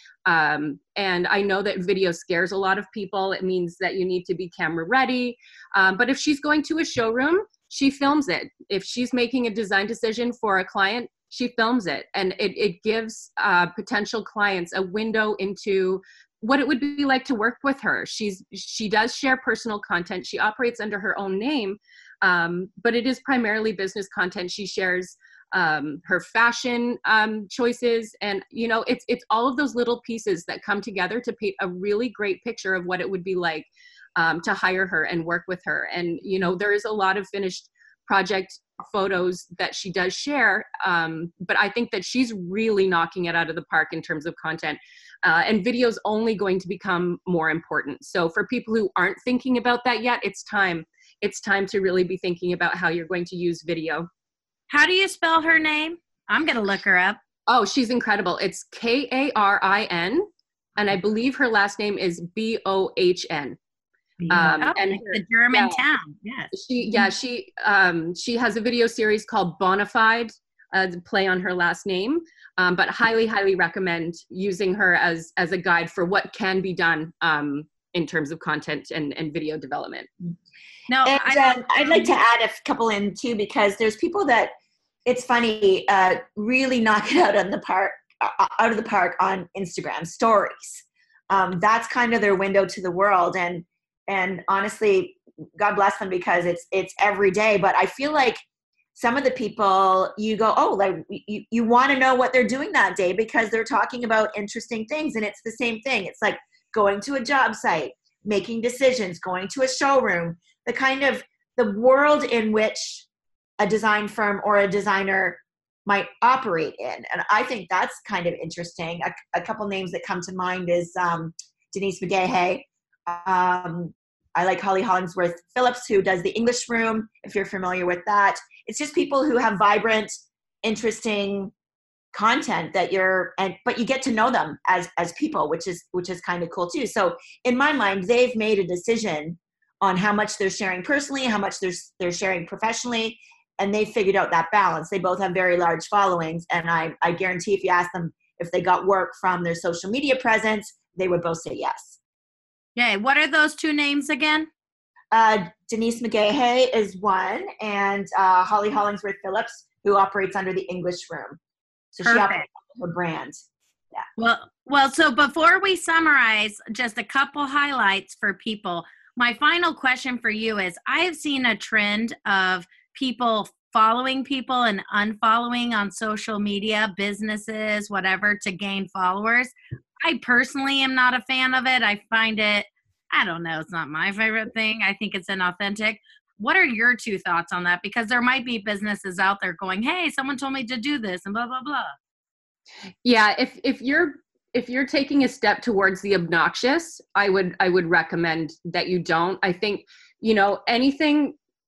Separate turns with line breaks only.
Um, and I know that video scares a lot of people. It means that you need to be camera ready. Um, but if she's going to a showroom, she films it. If she's making a design decision for a client, she films it and it, it gives uh, potential clients a window into what it would be like to work with her she's she does share personal content she operates under her own name um, but it is primarily business content she shares um, her fashion um, choices. And you know it's it's all of those little pieces that come together to paint a really great picture of what it would be like um, to hire her and work with her. And you know there is a lot of finished project photos that she does share um, but i think that she's really knocking it out of the park in terms of content uh, and videos only going to become more important. So for people who aren't thinking about that yet it's time. It's time to really be thinking about how you're going to use video
how do you spell her name i'm going to look her up
oh she's incredible it's k-a-r-i-n and i believe her last name is b-o-h-n
um, oh, and the German yeah, town. Yes.
She yeah she um, she has a video series called Bonafide, uh, play on her last name. Um, but highly highly recommend using her as as a guide for what can be done um, in terms of content and, and video development.
No, and, I, um, I'd like to add a couple in too because there's people that it's funny uh, really knock it out on the park uh, out of the park on Instagram stories. Um, that's kind of their window to the world and and honestly god bless them because it's it's every day but i feel like some of the people you go oh like you, you want to know what they're doing that day because they're talking about interesting things and it's the same thing it's like going to a job site making decisions going to a showroom the kind of the world in which a design firm or a designer might operate in. And i think that's kind of interesting. A, a couple names that come to mind is um, denise mcgaha um, I like Holly Hollingsworth Phillips, who does the English Room, if you're familiar with that. It's just people who have vibrant, interesting content that you're and but you get to know them as as people which is which is kind of cool too. So in my mind they've made a decision on how much they're sharing personally how much they're they're sharing professionally and they figured out that balance they both have very large followings and i i guarantee if you ask them if they got work from their social media presence they would both say yes
Yay. what are those two names again?
Uh, Denise McGaha is one, and uh, Holly Hollingsworth Phillips, who operates under the English Room. So Perfect. she operates her brand.
Yeah. Well, well. So before we summarize, just a couple highlights for people. My final question for you is: I have seen a trend of people following people and unfollowing on social media, businesses, whatever, to gain followers. I personally am not a fan of it. I find it I don't know. It's not my favorite thing. I think it's inauthentic. What are your two thoughts on that? Because there might be businesses out there going, "Hey, someone told me to do this," and blah blah blah.
Yeah, if if you're if you're taking a step towards the obnoxious, I would I would recommend that you don't. I think you know anything